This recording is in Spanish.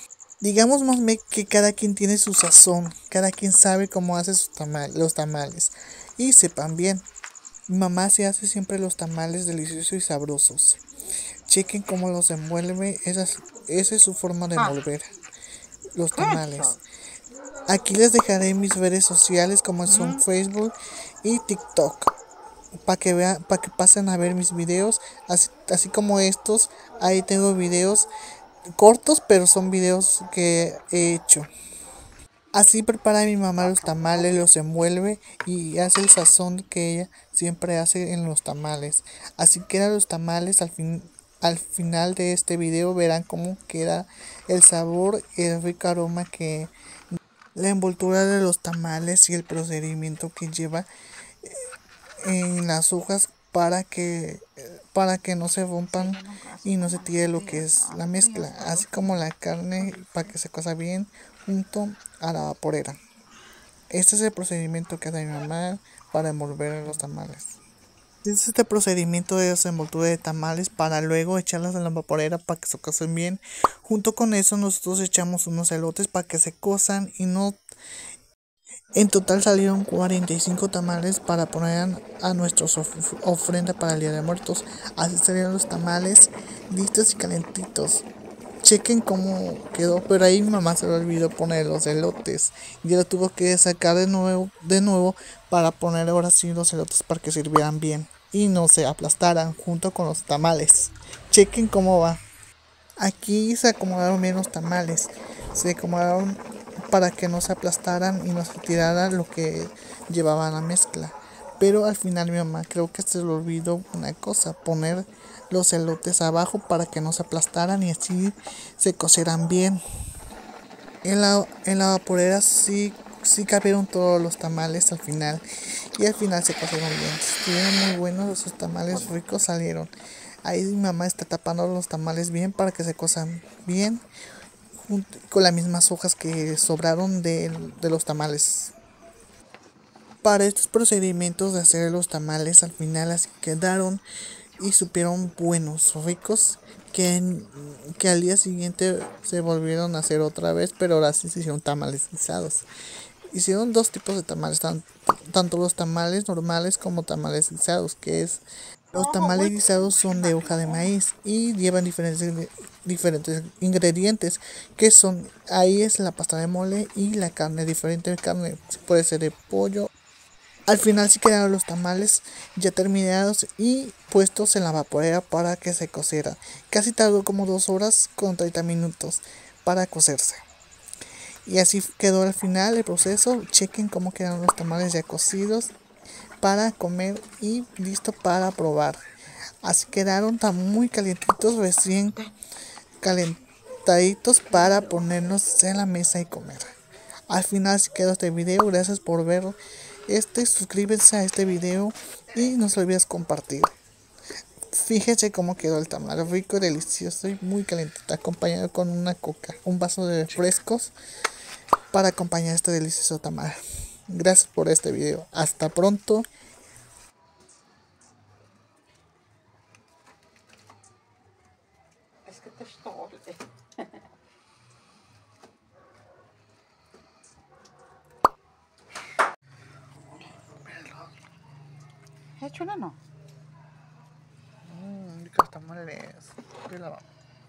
Digamos más que cada quien tiene su sazón, cada quien sabe cómo hace sus los tamales y sepan bien. Mamá se hace siempre los tamales deliciosos y sabrosos. Chequen cómo los envuelve. Esa es, su forma de ah. envolver los tamales. Aquí les dejaré mis redes sociales como son Facebook y TikTok. Para que vean, para que pasen a ver mis videos. Así, así como estos. Ahí tengo videos cortos, pero son videos que he hecho. Así prepara mi mamá los tamales, los envuelve y hace el sazón que ella siempre hace en los tamales. Así quedan los tamales al fin, al final de este video verán cómo queda el sabor y el rico aroma que la envoltura de los tamales y el procedimiento que lleva eh, en las hojas para que para que no se rompan y no se tire lo que es la mezcla así como la carne para que se cosa bien junto a la vaporera este es el procedimiento que hace mi mamá para envolver los tamales es este procedimiento de desenvoltura de tamales para luego echarlas en la vaporera para que se cosen bien. Junto con eso nosotros echamos unos elotes para que se cosan y no... En total salieron 45 tamales para poner a nuestra ofrenda para el Día de Muertos. Así salieron los tamales listos y calentitos. Chequen cómo quedó, pero ahí mamá se le olvidó poner los elotes. Y la tuvo que sacar de nuevo, de nuevo para poner ahora sí los elotes para que sirvieran bien y no se aplastaran junto con los tamales. Chequen cómo va. Aquí se acomodaron bien los tamales. Se acomodaron para que no se aplastaran y no se tirara lo que llevaban a mezcla. Pero al final mi mamá creo que se le olvidó una cosa, poner los elotes abajo para que no se aplastaran y así se cocieran bien. En la, en la vaporera sí, sí cabieron todos los tamales al final y al final se cocieron bien. Estuvieron muy buenos, esos tamales ricos salieron. Ahí mi mamá está tapando los tamales bien para que se cosan bien con las mismas hojas que sobraron de, de los tamales. Para estos procedimientos de hacer los tamales al final así quedaron y supieron buenos, ricos, que, que al día siguiente se volvieron a hacer otra vez, pero ahora sí se hicieron tamales guisados. Hicieron dos tipos de tamales, tanto los tamales normales como tamales guisados, que es los tamales guisados son de hoja de maíz y llevan diferentes, diferentes ingredientes que son, ahí es la pasta de mole y la carne, diferente carne, puede ser de pollo al final sí quedaron los tamales ya terminados y puestos en la vaporera para que se cocieran. Casi tardó como dos horas con 30 minutos para cocerse. Y así quedó al final el proceso. Chequen cómo quedaron los tamales ya cocidos para comer y listo para probar. Así quedaron tan muy calientitos, recién calentaditos para ponernos en la mesa y comer. Al final sí quedó este video. Gracias por verlo este, suscríbete a este video y no se olvides compartir. Fíjense cómo quedó el tamal, rico, delicioso y muy calentito, acompañado con una coca, un vaso de refrescos para acompañar este delicioso tamal. Gracias por este video. Hasta pronto. hecho una no? Mmm, ricos tamales. Yo la vamos.